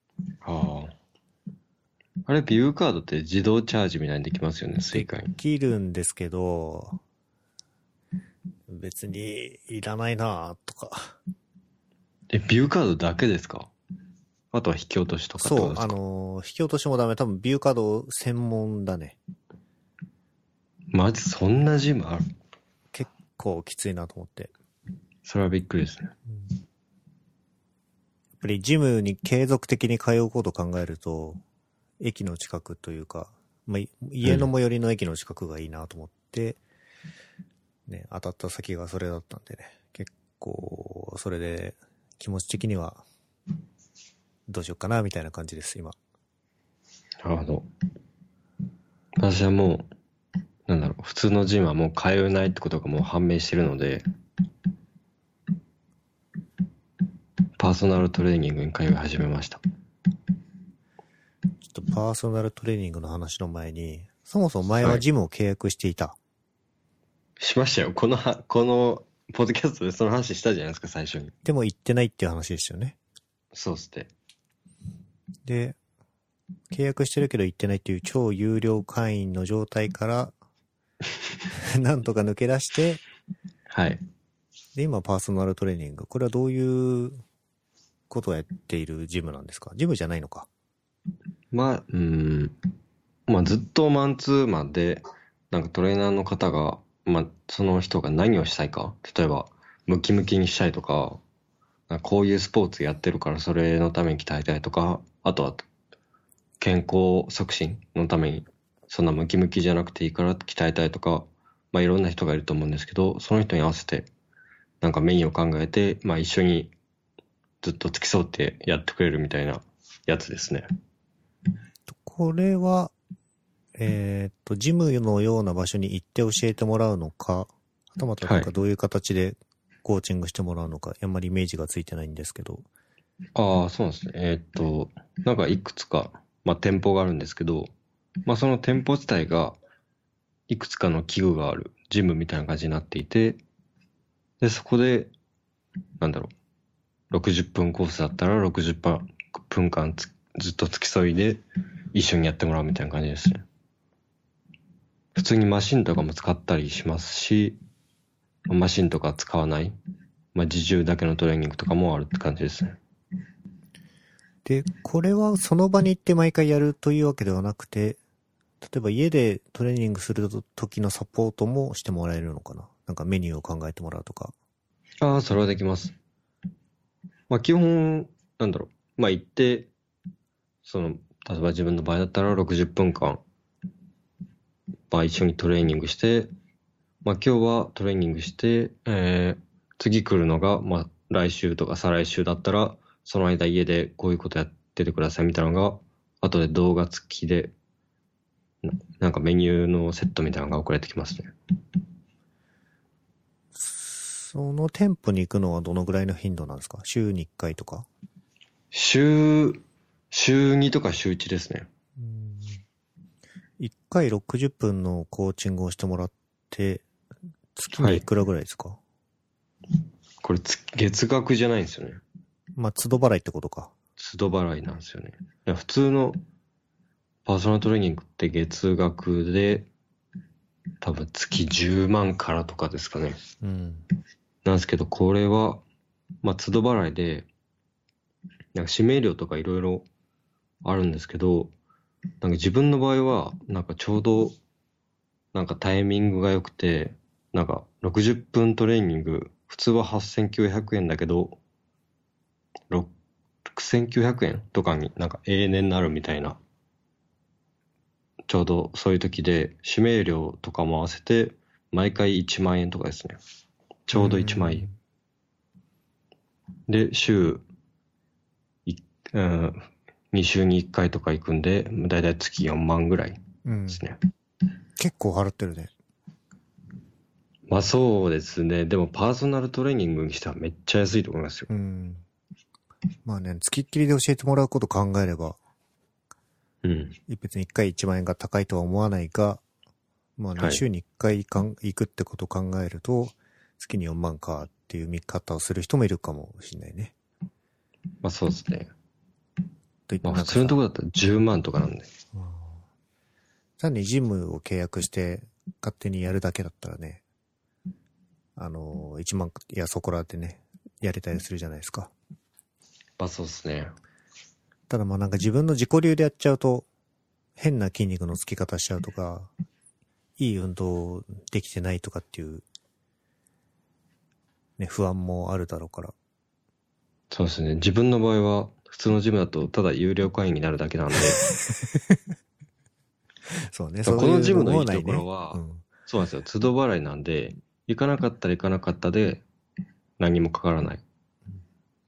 ああ。あれ、ビューカードって自動チャージみたいにできますよね、スイカに。切るんですけど、別にいらないなとか。え、ビューカードだけですか？あとは引き落としとかそう、あの、引き落としもダメ。多分ビューカード専門だね。マジそんなジムある？結構きついなと思って。それはびっくりですね。やっぱりジムに継続的に通うことを考えると、駅の近くというか、まあ、い家の最寄りの駅の近くがいいなと思って、ね、当たった先がそれだったんでね、結構、それで気持ち的には、どうしようかな、みたいな感じです、今。なるほど。私はもう、なんだろう、普通のジムはもう通えないってことがもう判明してるので、パーソナルトレーニングに通い始めました。ちょっとパーソナルトレーニングの話の前に、そもそも前はジムを契約していた。しましたよ。このは、この、ポッドキャストでその話したじゃないですか、最初に。でも行ってないっていう話ですよね。そうっすね。で、契約してるけど行ってないっていう超有料会員の状態から、なんとか抜け出して、はい。で、今パーソナルトレーニング。これはどういうことをやっているジムなんですか？ジムじゃないのかまあ、うん。まあ、ずっとマンツーマンで、なんかトレーナーの方が、まあ、その人が何をしたいか？例えば、ムキムキにしたいとか、こういうスポーツやってるからそれのために鍛えたいとか、あとは、健康促進のために、そんなムキムキじゃなくていいから鍛えたいとか、まあ、いろんな人がいると思うんですけど、その人に合わせて、なんかメニューを考えて、まあ、一緒にずっと付き添ってやってくれるみたいなやつですね。これは、えーっと、ジムのような場所に行って教えてもらうのか、はたまたなんかどういう形でコーチングしてもらうのか、あんまりイメージがついてないんですけど。ああ、そうですね。えーっと、なんかいくつか、まあ店舗があるんですけど、まあその店舗自体が、いくつかの器具があるジムみたいな感じになっていて、で、そこで、なんだろう、60分コースだったら60分間ずっと付き添いで一緒にやってもらうみたいな感じですね。普通にマシンとかも使ったりしますし、マシンとか使わない、まあ自重だけのトレーニングとかもあるって感じですね。で、これはその場に行って毎回やるというわけではなくて、例えば家でトレーニングする時のサポートもしてもらえるのかな？なんかメニューを考えてもらうとか。ああ、それはできます。まあ基本、なんだろう。まあ行って、その、例えば自分の場合だったら60分間、まあ一緒にトレーニングして、まあ今日はトレーニングして、えー、次来るのが、まあ来週とか再来週だったら、その間家でこういうことやっててくださいみたいなのが、後で動画付きで、ななんかメニューのセットみたいなのが送られてきますね。その店舗に行くのはどのぐらいの頻度なんですか？週に1回とか？週、週2とか週1ですね。1回60分のコーチングをしてもらって、月にいくらぐらいですか、これつ月額じゃないんですよね。まあ、都度払いってことか。都度払いなんですよね。いや普通のパーソナルトレーニングって月額で多分月10万からとかですかね。うん。なんですけど、これは、まあ、都度払いで、なんか指名料とかいろいろあるんですけど、なんか自分の場合は、なんかちょうど、なんかタイミングが良くて、なんか60分トレーニング普通は8900円だけど、6900円とかになんか永年になるみたいな、ちょうどそういう時で、指名料とかも合わせて、毎回1万円とかですね。ちょうど1万円。で、週、いうん、2週に1回とか行くんで、だいたい月4万ぐらいうんで。すね。結構払ってるね。まあそうですね。でもパーソナルトレーニングにしてはめっちゃ安いと思いますよ。うん。まあね、付きっきりで教えてもらうこと考えれば、うん。別に1回1万円が高いとは思わないが、まあね、はい週に1回かん行くってことを考えると、月に4万かっていう見方をする人もいるかもしれないね。まあそうですね。といってまあ普通のとこだったら10万とかなんで。単にジムを契約して勝手にやるだけだったらね、あの、1万、いや、そこらでね、やれたりするじゃないですか。まあそうですね。ただまあなんか自分の自己流でやっちゃうと、変な筋肉のつき方しちゃうとか、いい運動できてないとかっていう、ね、不安もあるだろうから。そうですね。自分の場合は、普通のジムだとただ有料会員になるだけなんで、そうね、このジムのいいところはうんそうなんですよ。都度払いなんで、行かなかったら行かなかったで、何もかからない。